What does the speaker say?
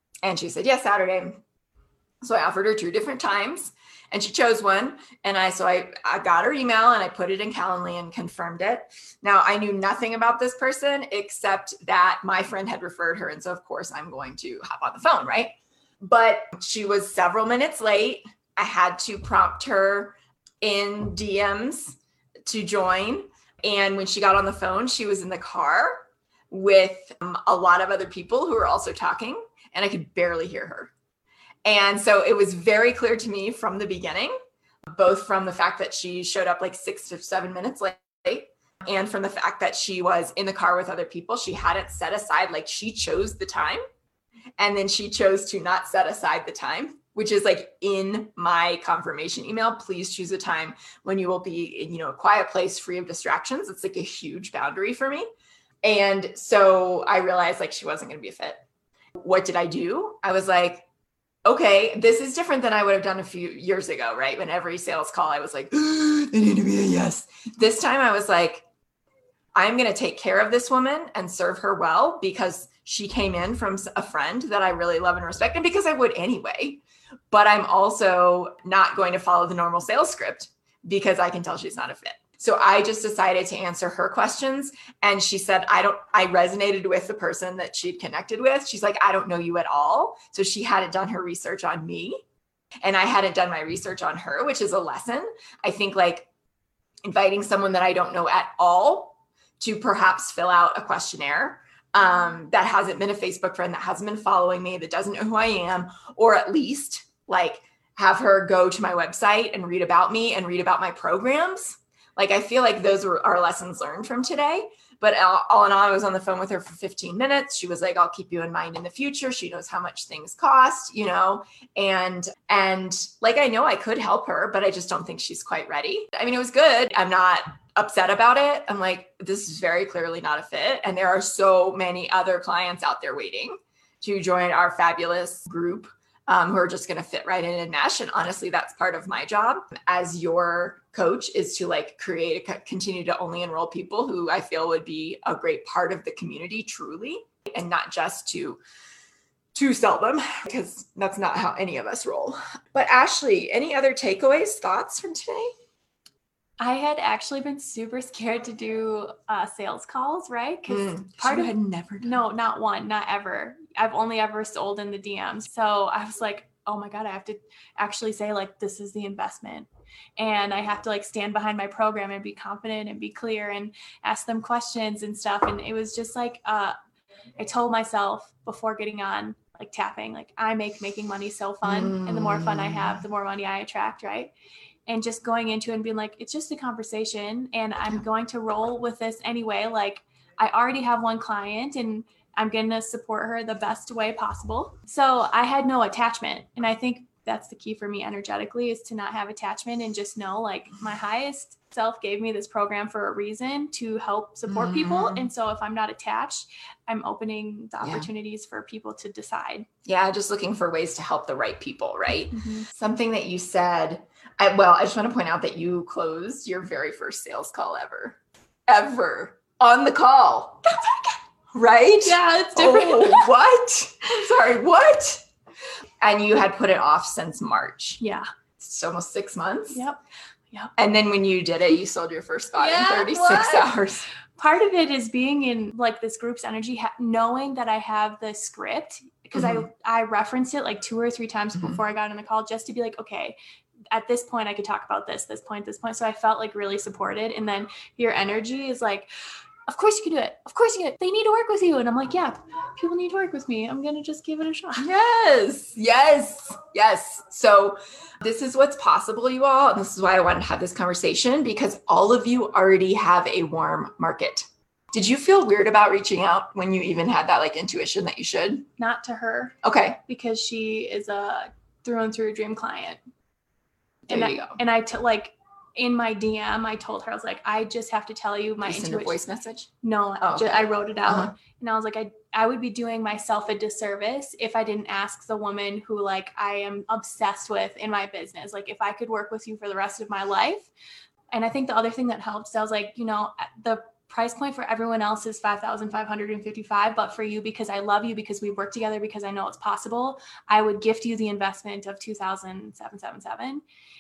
And she said, Yes, Saturday. So I offered her two different times and she chose one. And I, so I, I got her email and I put it in Calendly and confirmed it. Now I knew nothing about this person except that my friend had referred her. And so, of course, I'm going to hop on the phone, right? But she was several minutes late. I had to prompt her in DMs to join. And when she got on the phone, she was in the car with um, a lot of other people who were also talking, and I could barely hear her. And so it was very clear to me from the beginning, both from the fact that she showed up like six to seven minutes late, and from the fact that she was in the car with other people. She hadn't set aside, like, she chose the time, and then she chose to not set aside the time which is like in my confirmation email please choose a time when you will be in you know a quiet place free of distractions it's like a huge boundary for me and so i realized like she wasn't going to be a fit. What did i do? I was like okay this is different than i would have done a few years ago right? When every sales call i was like they need to be a yes. This time i was like i'm going to take care of this woman and serve her well because she came in from a friend that i really love and respect and because i would anyway. But I'm also not going to follow the normal sales script because I can tell she's not a fit. So I just decided to answer her questions. And she said, I don't, I resonated with the person that she'd connected with. She's like, I don't know you at all. So she hadn't done her research on me. And I hadn't done my research on her, which is a lesson. I think like inviting someone that I don't know at all to perhaps fill out a questionnaire um, that hasn't been a Facebook friend, that hasn't been following me, that doesn't know who I am, or at least like have her go to my website and read about me and read about my programs. Like I feel like those were our lessons learned from today. But all in all, I was on the phone with her for 15 minutes. She was like, "I'll keep you in mind in the future." She knows how much things cost, you know, and and like I know I could help her, but I just don't think she's quite ready. I mean, it was good. I'm not upset about it. I'm like, this is very clearly not a fit. And there are so many other clients out there waiting to join our fabulous group um, who are just going to fit right in and mesh. And honestly, that's part of my job as your coach is to like create a continue to only enroll people who I feel would be a great part of the community truly, and not just to to sell them because that's not how any of us roll. But Ashley, any other takeaways, thoughts from today? I had actually been super scared to do uh, sales calls, right? Because mm, part of had never done. no, not one, not ever. I've only ever sold in the DMs, so I was like, oh my god, I have to actually say like this is the investment, and I have to like stand behind my program and be confident and be clear and ask them questions and stuff. And it was just like uh, I told myself before getting on like tapping, like I make making money so fun, mm. and the more fun I have, the more money I attract, right? and just going into it and being like it's just a conversation and i'm going to roll with this anyway like i already have one client and i'm going to support her the best way possible so i had no attachment and i think that's the key for me energetically is to not have attachment and just know like my highest self gave me this program for a reason to help support mm-hmm. people and so if i'm not attached i'm opening the opportunities yeah. for people to decide yeah just looking for ways to help the right people right mm-hmm. something that you said I, well, I just want to point out that you closed your very first sales call ever, ever on the call. right? Yeah, it's different. Oh, what? Sorry, what? And you had put it off since March. Yeah. It's almost six months. Yep. Yep. And then when you did it, you sold your first spot yeah, in 36 what? hours. Part of it is being in like this group's energy, ha- knowing that I have the script because mm-hmm. I I referenced it like two or three times mm-hmm. before I got on the call just to be like, okay, at this point I could talk about this, this point, this point. So I felt like really supported. And then your energy is like, of course you can do it. Of course you can. They need to work with you. And I'm like, yeah, people need to work with me. I'm going to just give it a shot. Yes. Yes. Yes. So this is what's possible, you all. And this is why I wanted to have this conversation because all of you already have a warm market. Did you feel weird about reaching out when you even had that like intuition that you should? Not to her. Okay. Because she is a through and through dream client. There and you I, go. And I t- like in my DM, I told her I was like, I just have to tell you my you intuition. a voice message. No, oh, okay. I wrote it out, uh-huh. and I was like, I I would be doing myself a disservice if I didn't ask the woman who like I am obsessed with in my business. Like if I could work with you for the rest of my life. And I think the other thing that helps, I was like, you know, the price point for everyone else is 5555 but for you because i love you because we work together because i know it's possible i would gift you the investment of 2777